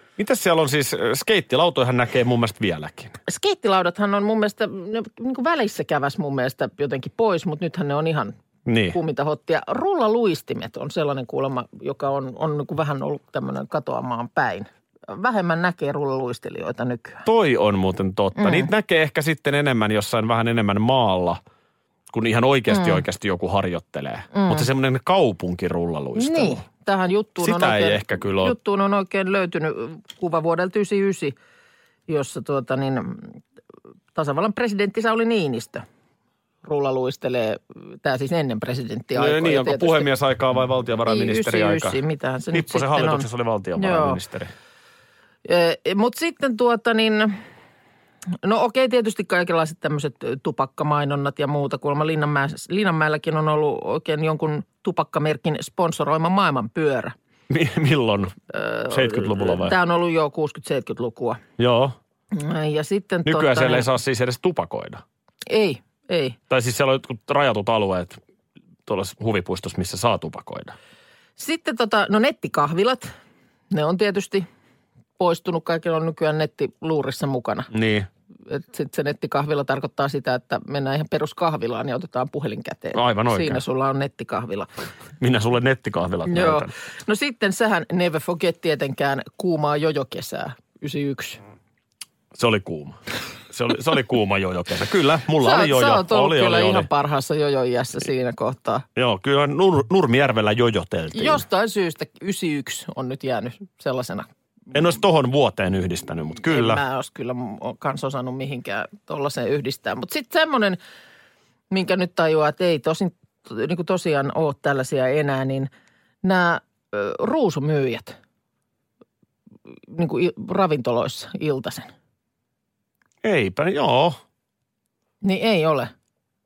Mitäs siellä on siis, äh, skeittilautojahan näkee mun mielestä vieläkin. niinku Skeittilaudathan on mun mielestä, ne niin kuin välissä käväs mun mielestä jotenkin pois, mutta nythän ne on ihan Niin. kuuminta hottia. Rullaluistimet on sellainen kuulemma, joka on, on niin kuin vähän ollut tämmöinen katoamaan päin. Vähemmän näkee rullaluistelijoita nykyään. Toi on muuten totta. Mm. Mm. Niitä näkee ehkä sitten enemmän jossain vähän enemmän maalla, kun ihan oikeasti mm. oikeasti joku harjoittelee. Mm. Mutta semmoinen kaupunkirullaluistelu. Niin, tähän juttuun on Sitä ei oikein, ehkä kyllä ole. juttuun on oikein löytynyt kuva vuodelta 99, jossa tuota niin, tasavallan presidentti Sauli Niinistö rullaluistelee, tämä siis ennen No presidenttiaikoja niin, niin, onko tietysti. puhemiesaikaa vai valtiovarainministeri Niin, aika? 99, mitähän se nyt Lipposen sitten hallituksessa on. oli valtiovarainministeri. Mutta e, sitten tuota niin, no okei tietysti kaikenlaiset tämmöiset tupakkamainonnat ja muuta. Kuulemma Linnanmäessä, Linnanmäelläkin on ollut oikein jonkun tupakkamerkin sponsoroima maailman pyörä. Mi- milloin? 70-luvulla vai? Tämä on ollut jo 60-70-lukua. Joo. Ja sitten Nykyään tota, siellä ei saa siis edes tupakoida. Ei, ei. Tai siis siellä on jotkut rajatut alueet tuollaisessa huvipuistossa, missä saa tupakoida. Sitten tota, no nettikahvilat, ne on tietysti poistunut. Kaikilla on nykyään nettiluurissa mukana. Niin. Sitten se nettikahvila tarkoittaa sitä, että mennään ihan peruskahvilaan ja otetaan puhelin käteen. Aivan oikein. Siinä sulla on nettikahvila. Minä sulle nettikahvilat Joo. näytän. No sitten sähän Never Forget tietenkään kuumaa jojokesää 91. Se oli kuuma. Se oli, se oli kuuma jojo kesä. Kyllä, mulla Sä, oli oot- jojo. sä oot ollut oli, kyllä oli, Niin. ihan oli. parhaassa jojoiässä siinä kohtaa. Joo, kyllä Nur, Nurmijärvellä jojoteltiin. Jostain syystä 91 on nyt jäänyt sellaisena. En olisi tohon vuoteen yhdistänyt, mutta kyllä. En mä olisi kyllä kans osannut mihinkään tuollaiseen yhdistää. Mutta sitten semmoinen, minkä nyt tajuaa, että ei tosin, niin kuin tosiaan ole tällaisia enää, niin nämä ö, ruusumyyjät niin kuin ravintoloissa iltaisen, Eipä, joo. niin ei ole.